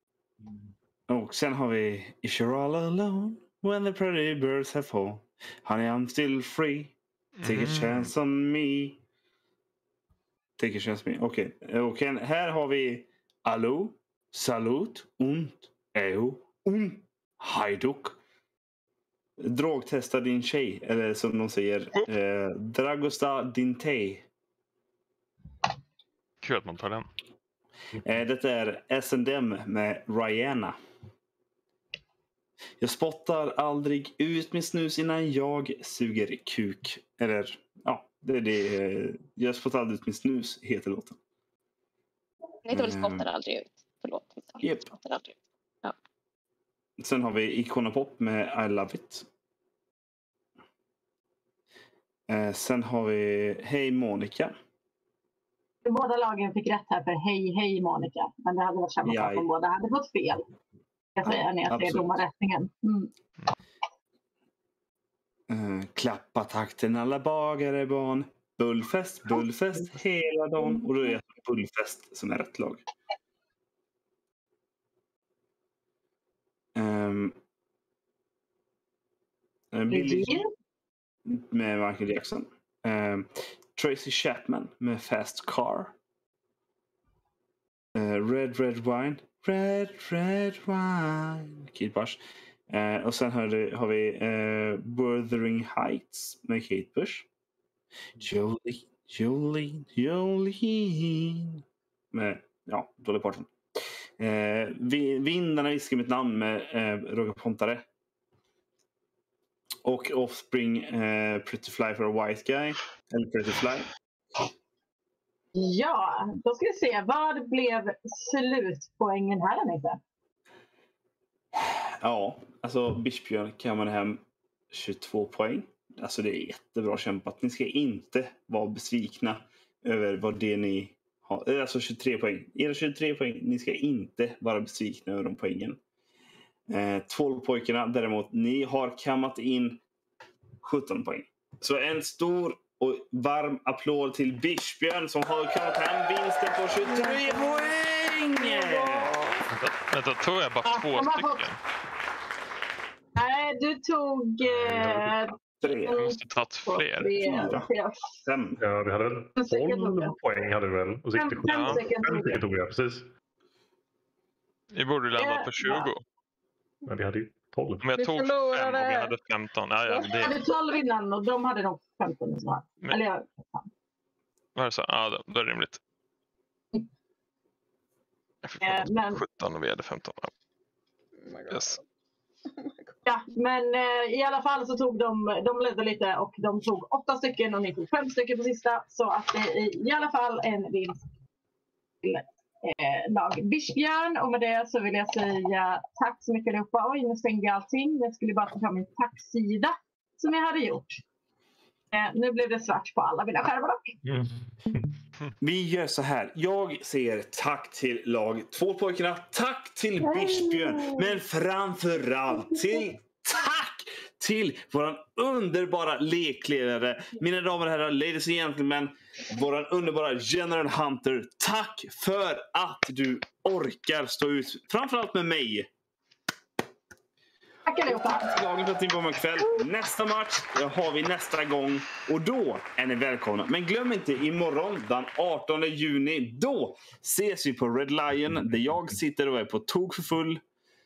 Och sen har vi If you're all alone when the pretty birds have fall Honey I'm still free Take a Mm. chance on me Take a chance on me. Okej. Och en- här har vi Allo, Salut und Eo und Hajduk. Drogtesta din tjej. Eller som de säger. Eh, Dragosta din tej. Kul att man tar den. Eh, detta är S&M med Rihanna. Jag spottar aldrig ut min snus innan jag suger kuk. Eller ja, det är det. eh, Jag spottar aldrig ut min snus heter låten. Det heter väl Mm. spottar aldrig ut. Förlåt. Japp. Spottar aldrig ut. Sen har vi Icona Pop med I Love It. Eh, sen har vi Hej Monica. Båda lagen fick rätt här för hej, hej Monica. Men det hade varit samma sak om båda hade fått fel. Jag säger när jag ser absolut. domarrättningen. Mm. Eh, klappa takten alla bagare barn. Bullfest, bullfest hela dagen. Och då är det bullfest som är rätt lag. Um, Billy Jean. med Michael Jackson. Ehm, Tracy Chapman med Fast Car. Eh, Red Red Wine. Red Red Wine. Kid Bush. Eh, och sen har, har vi uh, Wuthering Heights med Kate Bush. Jolene, Jolene, Jolene. Med ja, Dolly Parton. Eh, vi- Vindarna viskar mitt namn med eh, Roger Pontare. Och Offspring eh, Pretty Fly for a White Guy. Eller Pretty Fly. Ja, då ska vi se. Vad blev slutpoängen här Anita? Ja, alltså Bispbjörn kammade hem 22 poäng. Alltså det är jättebra kämpat. Ni ska inte vara besvikna över vad det ni eh, Alltså 23 poäng. Era 23 poäng. Ni ska inte vara besvikna över de poängen. Eh, 12 pojkarna däremot, ni har kammat in 17 poäng. Så en stor och varm applåd till Bispbjörn som har kammat hem vinsten på 23 poäng! Vänta, vänta, tog jag bara Ja, två stycken? Nej, du tog... Eh, Tre, Jag måste tagit fler. Fyra. fyra, fem. Ja, vi hade väl fem stycken tog 12 jag. poäng hade vi väl? Och det Fem, 17. fem Ja. Fem tog stycken jag. tog jag, precis. Vi borde landat Eh, på 20. Men vi hade ju 12. Om jag tog förlorade. 5 och vi hade 15. Ja, ja, men Jag det hade 12 innan och de hade nog 15. Så här. Men- Eller jag, var det så. Ja, då, då är det rimligt. Jag fick Eh, men- 17 och vi hade 15. Ja, Oh my God. Yes ja, men eh, i alla fall så tog de, de ledde lite och de tog åtta stycken och ni tog fem stycken på sista. Så att det är i alla fall en vinst till eh, lag Bispbjörn. Och med det så vill jag säga tack så mycket allihopa. Oj, nu stängde jag allting. Jag skulle bara ta fram min tacksida som jag hade gjort. Eh, nu blev det svart på alla mina skärmar dock. Mm. Vi gör så här. Jag säger tack till lag två pojkarna. Tack till Bispbjörn. Men framförallt till tack till våran underbara lekledare. Mina damer och herrar, ladies and gentlemen. Våran underbara General Hunter. Tack för att du orkar stå ut. Framförallt med mig. Tack allihopa. Tack för att ni var med ikväll. Nästa match har vi nästa gång och då är ni välkomna. Men glöm inte imorgon den 18 juni. Då ses vi på Red Lion där jag sitter och är på tok för full.